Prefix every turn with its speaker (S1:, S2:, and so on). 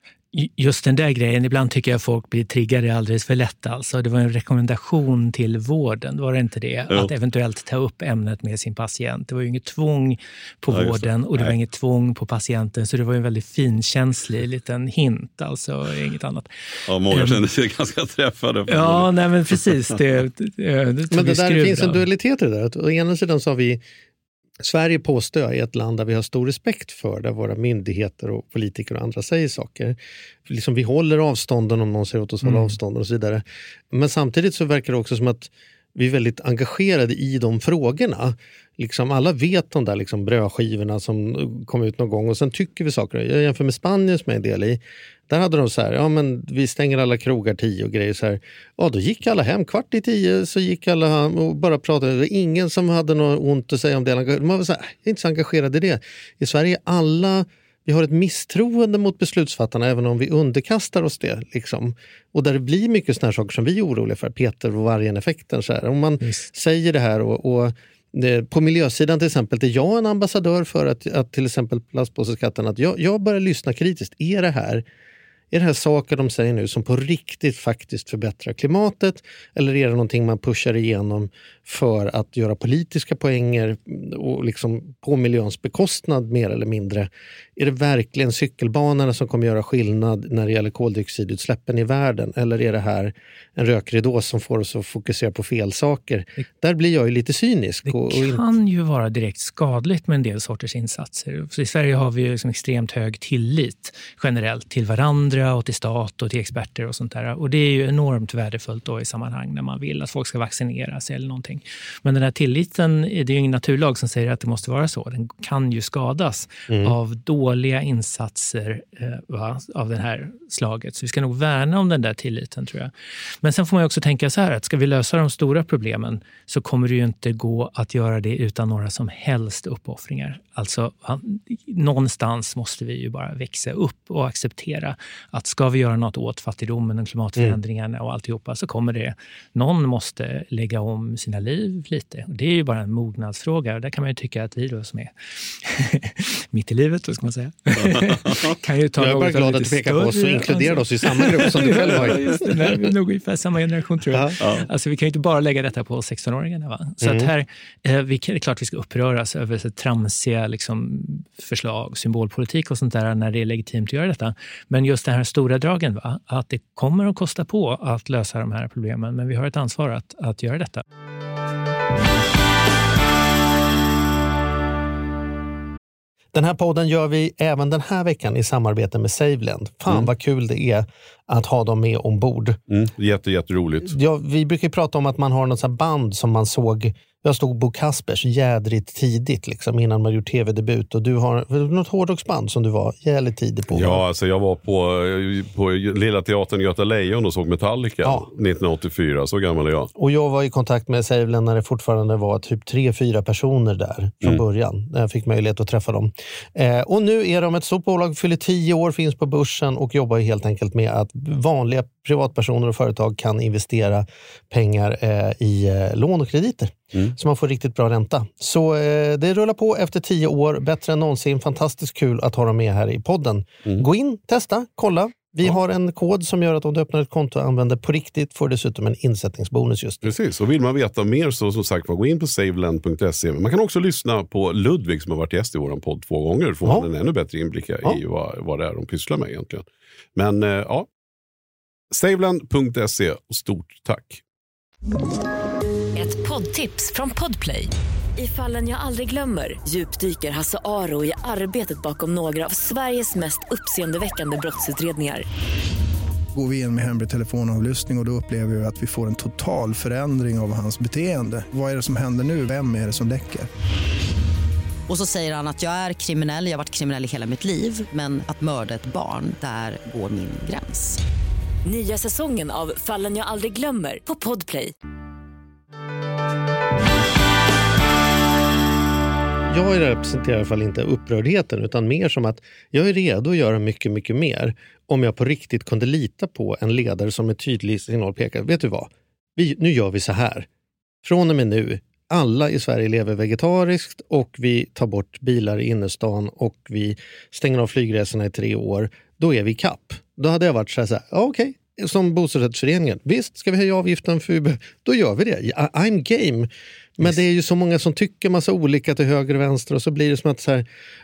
S1: just den där grejen, ibland tycker jag folk blir triggade alldeles för lätt. Alltså. Det var en rekommendation till vården, var det inte det? Jo. Att eventuellt ta upp ämnet med sin patient. Det var ju inget tvång på ja, vården och det nej. var inget tvång på patienten. Så det var en väldigt finkänslig liten hint, alltså inget annat.
S2: Ja, många um, kände sig ganska träffade.
S1: Ja, nej, men precis. Det, det,
S3: det men det där finns en dualitet i det där. Å ena sidan så har vi Sverige påstår jag är ett land där vi har stor respekt för, där våra myndigheter och politiker och andra säger saker. Liksom vi håller avstånden om någon säger åt oss mm. hålla avstånden och så vidare. Men samtidigt så verkar det också som att vi är väldigt engagerade i de frågorna. Liksom alla vet de där liksom brödskivorna som kom ut någon gång och sen tycker vi saker. Jag jämför med Spanien som jag är en del i. Där hade de så här, ja men vi stänger alla krogar tio och grejer så här. Ja, då gick alla hem. Kvart i tio så gick alla hem och bara pratade. Det var ingen som hade något ont att säga om det. Man var så här, jag är inte så engagerad i det. I Sverige alla vi har ett misstroende mot beslutsfattarna även om vi underkastar oss det. Liksom. Och där det blir mycket såna saker som vi är oroliga för, Peter och vargen-effekten. Om man Just. säger det här och, och det, på miljösidan till exempel, är jag en ambassadör för att, att till exempel plastpåseskatten, att jag, jag börjar lyssna kritiskt. Är det här är det här saker de säger nu som på riktigt faktiskt förbättrar klimatet? Eller är det någonting man pushar igenom för att göra politiska poänger och liksom på miljöns bekostnad mer eller mindre? Är det verkligen cykelbanorna som kommer göra skillnad när det gäller koldioxidutsläppen i världen? Eller är det här en rökridå som får oss att fokusera på fel saker? Det, Där blir jag ju lite cynisk.
S1: Det och, och kan ju vara direkt skadligt med en del sorters insatser. Så I Sverige har vi liksom extremt hög tillit generellt till varandra andra och till stat och till experter och sånt där. Och det är ju enormt värdefullt då i sammanhang när man vill att folk ska vaccinera sig eller någonting. Men den här tilliten, det är ju ingen naturlag som säger att det måste vara så. Den kan ju skadas mm. av dåliga insatser eh, va, av det här slaget. Så vi ska nog värna om den där tilliten tror jag. Men sen får man också tänka så här att ska vi lösa de stora problemen så kommer det ju inte gå att göra det utan några som helst uppoffringar. Alltså, någonstans måste vi ju bara växa upp och acceptera att ska vi göra något åt fattigdomen och klimatförändringarna och alltihopa så kommer det... Någon måste lägga om sina liv lite. Det är ju bara en mognadsfråga. Där kan man ju tycka att vi då som är mitt i livet, vad ska man säga,
S3: kan ju ta Jag är bara glad att du pekar på oss och inkluderar oss i samma grupp som du själv var i.
S1: Vi är nog ungefär samma generation tror jag. Ja. Alltså, vi kan ju inte bara lägga detta på 16-åringarna. Så mm. att här, eh, vi, det är klart vi ska uppröras över så tramsiga liksom, förslag, symbolpolitik och sånt där när det är legitimt att göra detta. Men just den här stora dragen, va? att det kommer att kosta på att lösa de här problemen, men vi har ett ansvar att, att göra detta.
S3: Den här podden gör vi även den här veckan i samarbete med Saveland. Fan mm. vad kul det är att ha dem med ombord.
S2: Mm, jätte, jätteroligt.
S3: Ja, vi brukar prata om att man har något band som man såg jag stod Bo Kaspers jädrigt tidigt liksom, innan man gjort tv-debut. Och du har något hårdrocksband som du var jävligt tidig på.
S2: Ja, alltså jag var på, på Lilla Teatern Göta Lejon och såg Metallica ja. 1984. Så gammal är jag.
S3: Och jag var i kontakt med Saveland när det fortfarande var typ tre, fyra personer där från mm. början. När jag fick möjlighet att träffa dem. Eh, och nu är de ett stort bolag, fyller tio år, finns på börsen och jobbar helt enkelt med att vanliga privatpersoner och företag kan investera pengar eh, i eh, lån och krediter. Mm. Så man får riktigt bra ränta. Så eh, det rullar på efter tio år, bättre än någonsin. Fantastiskt kul att ha dem med här i podden. Mm. Gå in, testa, kolla. Vi ja. har en kod som gör att om du öppnar ett konto och använder på riktigt får du dessutom en insättningsbonus just
S2: Precis, och vill man veta mer så som sagt gå in på saveland.se. Man kan också lyssna på Ludvig som har varit gäst i vår podd två gånger. Då får ja. man en ännu bättre inblick ja. i vad, vad det är de pysslar med egentligen. Men ja, Saveland.se och stort tack.
S4: Ett poddtips från Podplay. I fallen jag aldrig glömmer djupdyker Hasse Aro i arbetet bakom några av Sveriges mest uppseendeväckande brottsutredningar.
S5: Går vi in med hemlig telefonavlyssning och, och då upplever vi att vi får en total förändring av hans beteende. Vad är det som händer nu? Vem är det som läcker?
S6: Och så säger han att jag är kriminell, jag har varit kriminell i hela mitt liv men att mörda ett barn, där går min gräns.
S4: Nya säsongen av Fallen jag aldrig glömmer på Podplay.
S3: Jag representerar i alla fall inte upprördheten utan mer som att jag är redo att göra mycket, mycket mer om jag på riktigt kunde lita på en ledare som med tydlig signal pekar. Vet du vad? Vi, nu gör vi så här. Från och med nu alla i Sverige lever vegetariskt och vi tar bort bilar i innerstan och vi stänger av flygresorna i tre år. Då är vi kapp. Då hade jag varit så här, så här okej, okay. som bostadsrättsföreningen. Visst, ska vi höja avgiften för Uber? Då gör vi det. I'm game. Men yes. det är ju så många som tycker massa olika till höger och vänster och så blir det som att så här,